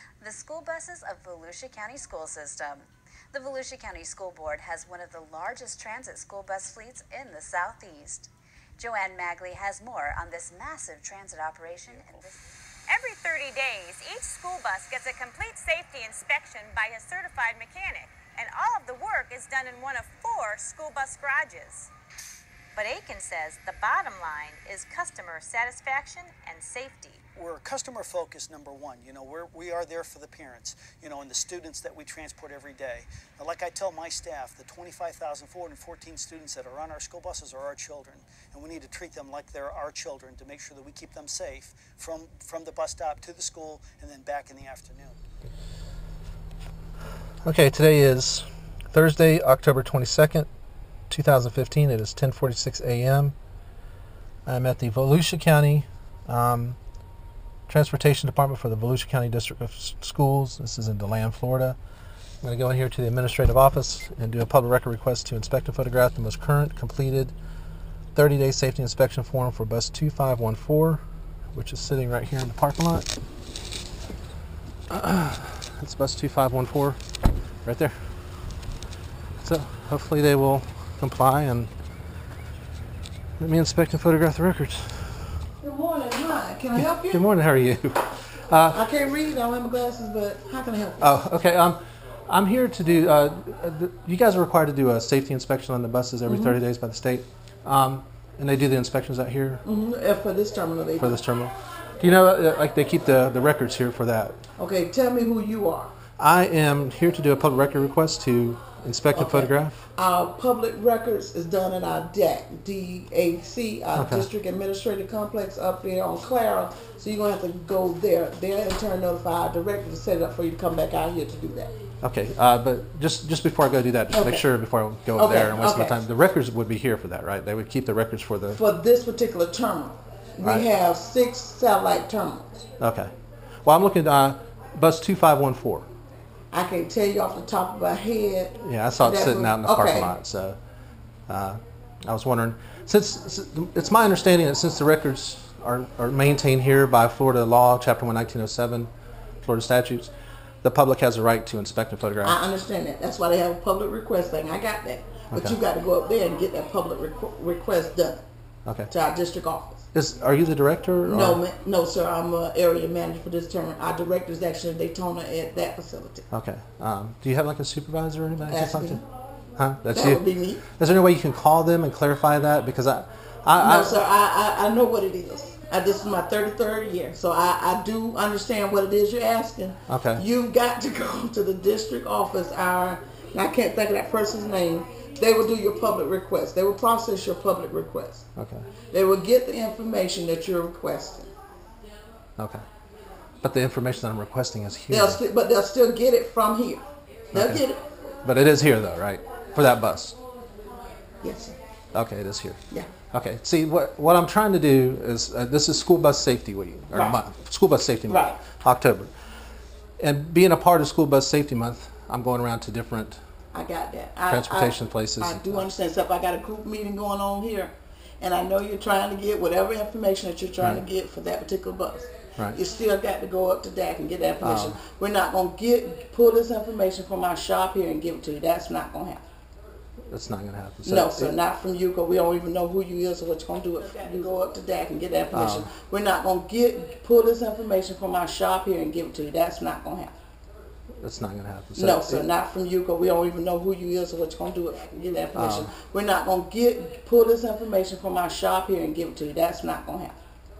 The school buses of Volusia County School System. The Volusia County School Board has one of the largest transit school bus fleets in the Southeast. Joanne Magley has more on this massive transit operation. Every 30 days, each school bus gets a complete safety inspection by a certified mechanic, and all of the work is done in one of four school bus garages. But Aiken says the bottom line is customer satisfaction and safety. we're customer focused number one. You know we're, we are there for the parents you know and the students that we transport every day. Now, like i tell my staff the 25414 students that are on our school buses are our children. And we need to treat them like they're our children to make sure that we keep them safe from from the bus stop to the school and then back in the afternoon. Okay, today is Thursday, October 22nd, 2015. It is 10:46 a.m. I'm at the Volusia County um, Transportation Department for the Volusia County District of Schools. This is in DeLand, Florida. I'm going to go in here to the administrative office and do a public record request to inspect and photograph the most current completed 30-day safety inspection form for bus 2514, which is sitting right here in the parking lot. That's bus 2514 right there. So hopefully they will comply and let me inspect and photograph the records. Good morning. Hi. Can I help you? Good morning. How are you? I can't read. I don't have my glasses, but how can I help you? Oh, okay. Um, I'm here to do. Uh, you guys are required to do a safety inspection on the buses every 30 days by the state, um, and they do the inspections out here Mhm, uh, For this terminal, they for this terminal. Do you know, uh, like they keep the, the records here for that? Okay, tell me who you are. I am here to do a public record request to inspect and Okay. photograph. Our public records is done in our DAC, D-A-C, our Okay. District Administrative Complex up there on Clara. So you're gonna have to go there. They'll in turn notify our director to set it up for you to come back out here to do that. Okay, uh, but just just before I go do that, just make sure before I go Okay, there and waste my time. The records would be here for that, right? They would keep the records for the. For this particular terminal, we Right. have six satellite terminals. Okay. Well, I'm looking at uh, bus two five one four. I can tell you off the top of my head. Yeah, I saw it sitting out in the parking lot. So uh, I was wondering, since it's my understanding that since the records are, are maintained here by Florida law, Chapter One, 1907, Florida statutes, the public has a right to inspect and photograph. I understand that. That's why they have a public request thing. I got that. But Okay. you got to go up there and get that public requ- request done okay. to our district office. Is are you the director? Or? No, ma- no, sir. I'm a area manager for this term. Our director is actually in Daytona at that facility. Okay. Um, do you have like a supervisor or anybody? I can Ask talk me. Huh? That's That you. would be me. Is there any way you can call them and clarify that? Because I, I, No, I sir. I, I, I know what it is. I, this is my 33rd year, so I, I do understand what it is you're asking. Okay. You've got to go to the district office. Our, and I can't think of that person's name. They will do your public request. They will process your public request. okay, They will get the information that you're requesting. okay. But the information that I'm requesting is here. They'll still, but they'll still get it from here. They'll Okay. get it. But it is here though, right? For that bus. Yes, sir. Okay, it is here. Yeah. Okay. See, what what I'm trying to do is uh, this is School Bus Safety Week or Right. month, School Bus Safety Month, Right. October. And being a part of School Bus Safety Month, I'm going around to different. I got that. I, Transportation I, places. I do understand. Except I got a group meeting going on here, and I know you're trying to get whatever information that you're trying Right. to get for that particular bus. Right. You still got to go up to DAC and get that information. Um, We're not gonna get pull this information from our shop here and give it to you. That's not gonna happen. That's not going to happen. So no, sir, it- not from you, because we don't even know who you is or what you're gonna do it. You go up to DAC and get that information. Um, We're not gonna get pull this information from our shop here and give it to you. That's not gonna happen. That's not going to happen. So No, sir, it- not from you, because we don't even know who you is or what you're gonna do it. For. Get that information. Um, We're not gonna get pull this information from our shop here and give it to you. That's not gonna happen.